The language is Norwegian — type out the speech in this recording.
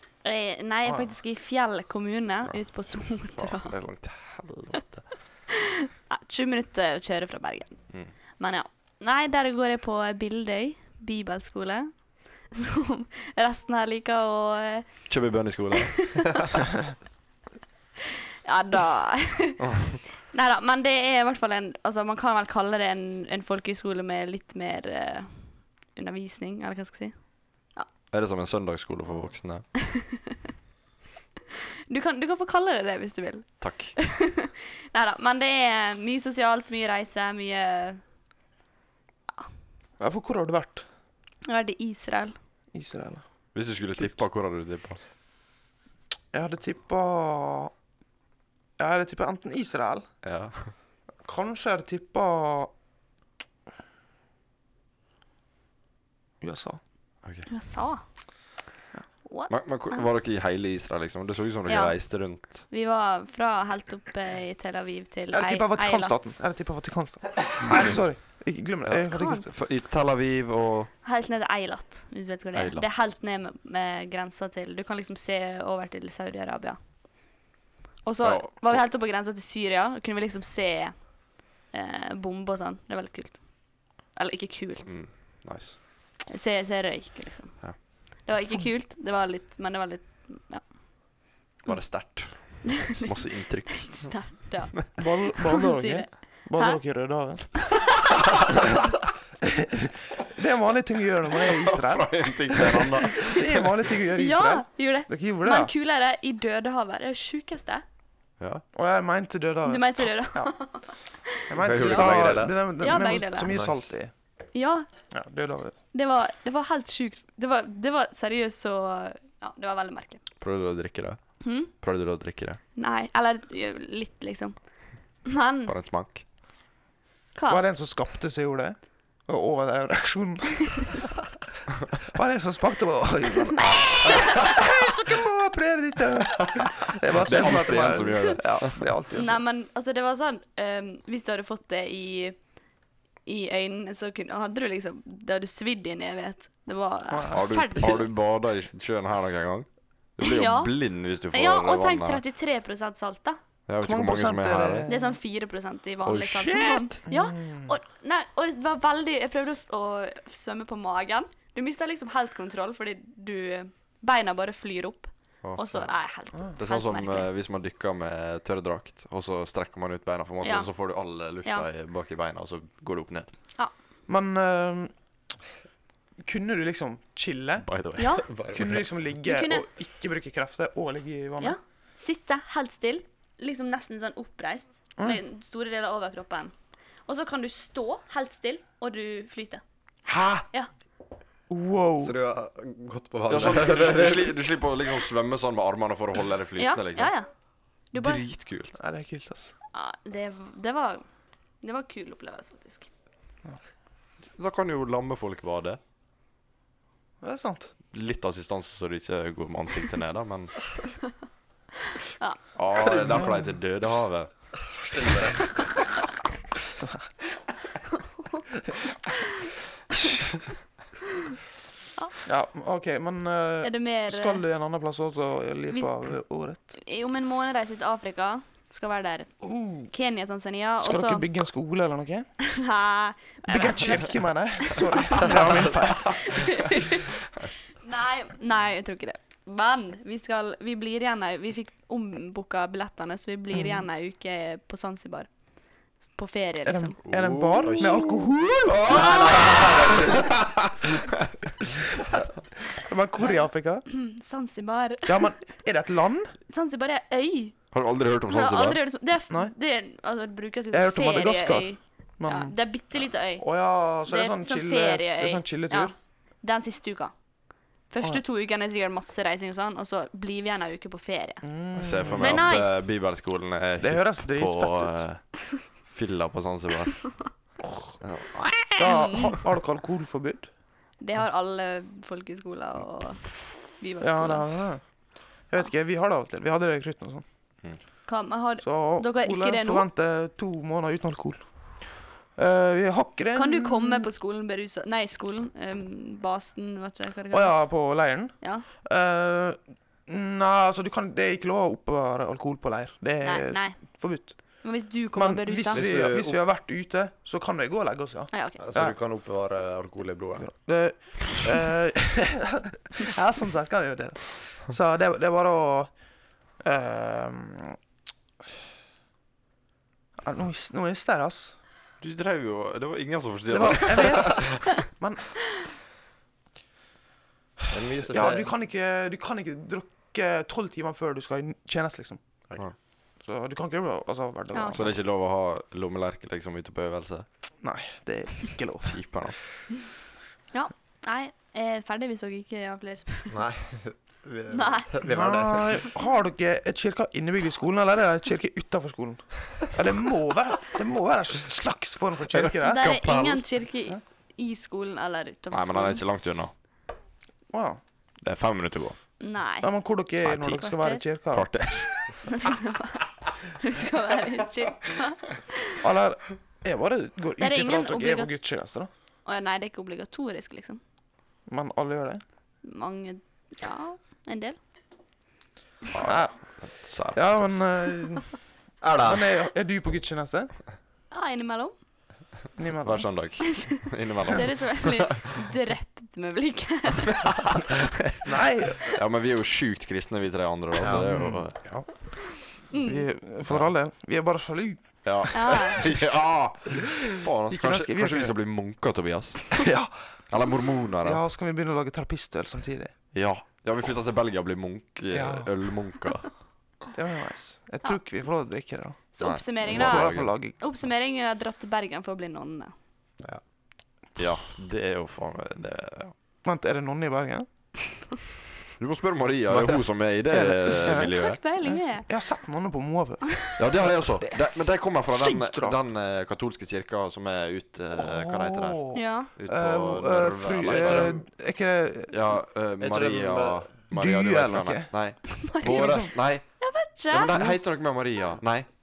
Eh, Nei, jeg Ah. er faktisk i Fjell kommune, ute på Sotra. Faen, det er langt til helvete. Ja, 20 minutter å kjøre fra Bergen. Mm. Men ja. Nei, der går jeg på Bildøy bibelskole. Som resten her liker å eh, Kjøper bønneskole. Ja da. Nei da, men det er i hvert fall en Altså, man kan vel kalle det en, en folkehøyskole med litt mer eh, undervisning, eller hva skal jeg si. Er det som en søndagsskole for voksne? Du kan, du kan få kalle det det hvis du vil. Takk. Nei da, men det er mye sosialt, mye reise, mye Ja, for hvor har du vært? Hva er det, Israel? Israel? Hvis du skulle tippa, hvor hadde du tippa? Jeg hadde tippa Jeg hadde tippa enten Israel Ja. Kanskje jeg hadde tippa USA. USA? What? Men, men hvor- Var dere i hele Israel, liksom? Det så ut som dere Ja. reiste rundt. Vi var fra helt oppe i Tel Aviv Jeg til hadde Ei- tippa Vatikanstaten. Eilat. Jeg hadde tippa Vatikanstaten. Nei, sorry. Ikke glem det. Jeg hadde ikke... For, I Tel Aviv og Helt ned til Eilat, hvis du vet hvor det er. Eilat. Det er helt ned med, med grensa til Du kan liksom se over til Saudi-Arabia. Og så Ja, var vi og- helt oppe på grensa til Syria, og kunne vi liksom se eh, bomber og sånn. Det var veldig kult. Eller ikke kult. mm, Nice. Se, se røyk, liksom. Ja. Det var ikke kult, det var litt, men det var litt Var Mm. det sterkt? Masse inntrykk. sterkt, ja. Ball- Han Bader sier dere? det. Bader Hæ? dere i Rødehavet? Det er en vanlig ting å gjøre når man er i Israel. Fra en ting til en annen. Det er en vanlig ting å gjøre i Ja, Israel. gjorde det. Dere gjorde Men det? kulere i Dødehavet. Det er det sjukeste. Ja. Og jeg mente Du Dødehavet. mente Dødehavet? Jeg mente Jeg gjorde ta begge det deler. der- det Ja, der med begge deler. så mye Nice. salt i. Ja. Ja, Dødehavet. Det var, det var helt sjukt. Det var, det var seriøst så Ja, det var veldig merkelig. Prøvde du å drikke det? Hm? Prøvde du å drikke det? Nei, eller jo, litt, liksom. Men Bare en smak? Var hva? det en som skapte som gjorde det? Og overdrev reaksjonen? Var det en som spakte på Oi, men- Så ikke må prøve dette! Det, er bare Det er sånn at alltid bare- en som gjør det. Ja, det er alltid en Nei, som- men altså, det var sånn ehm, Hvis du hadde fått det i, i øynene, så kunne, hadde du liksom Det hadde svidd i en evighet. Det var Har du, forferdelig. har du bada i sjøen her noen gang? Du blir jo Ja. blind hvis du får ja, og vann tenk her. 33 salt, da. Jeg vet ikke hvor Hvor mange mange som er prosent er her. det? Det er sånn 4 i vanlig Oh, salt. Sånn. Ja, Mm. og, nei, og det var veldig Jeg prøvde å, f- å svømme på magen. Du mister liksom helt kontroll fordi du Beina bare flyr opp, Å, eh, og så faen. Nei, helt Det er sånn helt som merkelig. eh, hvis man dykker med tørrdrakt, og så strekker man ut beina for masse, Ja. og så får du all eh, lufta Ja. i- bak i beina, og så går det opp ned. Men øhm, kunne du liksom chille? By the way. Ja. Kunne du liksom ligge Du kunne- og ikke bruke krefter og ligge i vannet? ja. Sitte helt stille, liksom nesten sånn oppreist, med store deler over kroppen. Og så kan du stå helt stille, og du flyter. Hæ? Ja. Wow. Så du har gått på Ja, vannet? sånn, du, du, sli- du slipper å liksom svømme sånn med armene for å holde deg Ja, flytende, liksom. ja, ja. Du bare Dritkult. Nei, det er kult, ass. ja, det, det var Det var en kul opplevelse, faktisk. Da kan jo lamme folk bade. Det er sant. Litt assistanse så du ikke går med ansiktet ned, da, men Ja. Ah, det er derfor de heter Dødehavet. Ja, OK, men øh, Er det mer eh, skal du en annen plass også i løpet Hvis- av året? Om en måned reiser vi til Afrika. Skal være der. Kenya, Tanzania, og Skal så dere bygge en skole eller noe? Nei, Bygge jeg en vet ikke. kirke, mener jeg. Sorry. Det var min feil. Nei, nei, jeg tror ikke det. Men vi, skal, vi blir igjen ei Vi fikk ombooka billettene, så vi blir igjen ei uke på Zanzibar. På ferie, Mm. Er det, liksom. er det en bar Oi. med alkohol? Men hvor i Afrika? Zanzibar Ja, men er det et land? Zanzibar er øy. Har du aldri hørt om sånn Jeg har Zanzibar? aldri hørt om Det, er, Nei. det er, altså, det brukes jo Jeg har som hørt om Madagaskar, ferieøy. Ja, Men det er bitte lite øy. Å ja, så det er sånn sånn chille, det er sånn chilletur? Ja, den siste uka. Å, Første ja. to ukene er det sikkert masse reising og sånn, og så blir vi igjen ei uke på Mm. ferie. Jeg ser for Det meg at er nice. eh, bibelskolen er Det høres hypp på dritfett ut. eh, fylla på Zanzibar. Da, har, har dere alkoholforbud? Det har alle folkehøyskoler og Ja, det bibelskoler. har det. Jeg vet ikke, vi har det av og til. Vi hadde det i Krytten og sånn. Hva- men har- Så Dere har ikke Ole det nå? forventer to måneder uten alkohol. Eh, vi har ikke det Kan du komme på skolen berusa Nei, skolen. em, basen, vet ikke hva det Å ja, kalles. på leiren? Ja. Eh, nei, altså du kan, det er ikke lov å oppbevare alkohol på leir. Det Nei, er nei. forbudt. Men hvis du kommer Eh, Men hvis berusa vi, Hvis du- hvis vi har vært ute, så kan vi gå og legge oss, ja. ah, ja, ok. Så du kan oppbevare alkohol i blodet? Det, eh, ja, sånn sett kan jeg gjøre det. Så det, det er bare å eh, ja, Nå mis- nå mister jeg det, ass. Du drev jo Det var ingen som forstod Det var, jeg vet. Det er mye som Ja, skjer. du kan ikke, du kan ikke drukke tolv timer før du skal i tjeneste, liksom. Ok. Så du kan ikke gjøre det altså, hver dag. Ja. Så det er ikke lov å ha lommelerke liksom ute på øvelse? Nei, det er ikke lov. Kjipere. Nei, jeg er ferdig hvis dere ikke har flere spørsmål. Nei. Vi, Nei. vi har det. Nei, har dere et kirke innebygd i skolen, eller er det et kirke utenfor skolen? Ja, det må være, det må være en slags form for kirke der. Det er kapell. ingen kirke i, i skolen eller Nei, utenfor men den er skolen. ikke langt unna. Wow. Det er fem minutter å gå. Nei. Ja, men hvor dere Nei, er når ti. dere skal være i kirka? Kvarter. Du skal være i kirka. Eller jeg bare går ut Det er ifra ingen at dere er på obligat- gudstjeneste, da. Å, nei, det er ikke obligatorisk, liksom. Men alle gjør det. Mange Ja, en del. Nei. Sær. Ja, men, eh, Er det? men er, er du på gudstjeneste? Ja, innimellom. Innimellom. Hver søndag. Ser Innimellom. ut som jeg blir drept med blikket. Nei! Ja, men vi er jo sjukt kristne, vi tre andre, da, så det er jo Ja. Vi, for all del. Vi er bare sjalu. Ja. Ja. Ja! Faen, altså, kanskje, Ikke mennesker, vi er kanskje vi ikke skal bli munker, Tobias? Ja. Eller mormoner? Ja. ja, så kan vi begynne å lage terapistøl samtidig. ja. Ja, vi flytter til Belgia og blir munk, eh, Ja. ølmunker. Det var nice. Jeg tror ikke vi får lov til å drikke det, da. Så oppsummering, Vi får i da. hvert fall lage Oppsummering jeg har dratt til Bergen for å bli nonne. Ja, det er jo faen meg det ja. Vent, er det nonne i Bergen? Du må spørre Maria, det er hun som er i det eh, Hva miljøet. peiling er Jeg har sett nonner på Moa før. Ja, det har jeg også. De, men de kommer fra den, Sykt bra. den eh, katolske kirka som er ute eh, Hva heter det? Åh. Ja. Ut Eh, på hvor- eh, Nørve, fru, eller hva eh, heter det? er ikke det Ja, eh, det Maria den, eh, Maria, du Dy vet eller hva hun noe? er. Nei. Våres Nei. Ja, men Tja. de heter noe med Maria. Nei.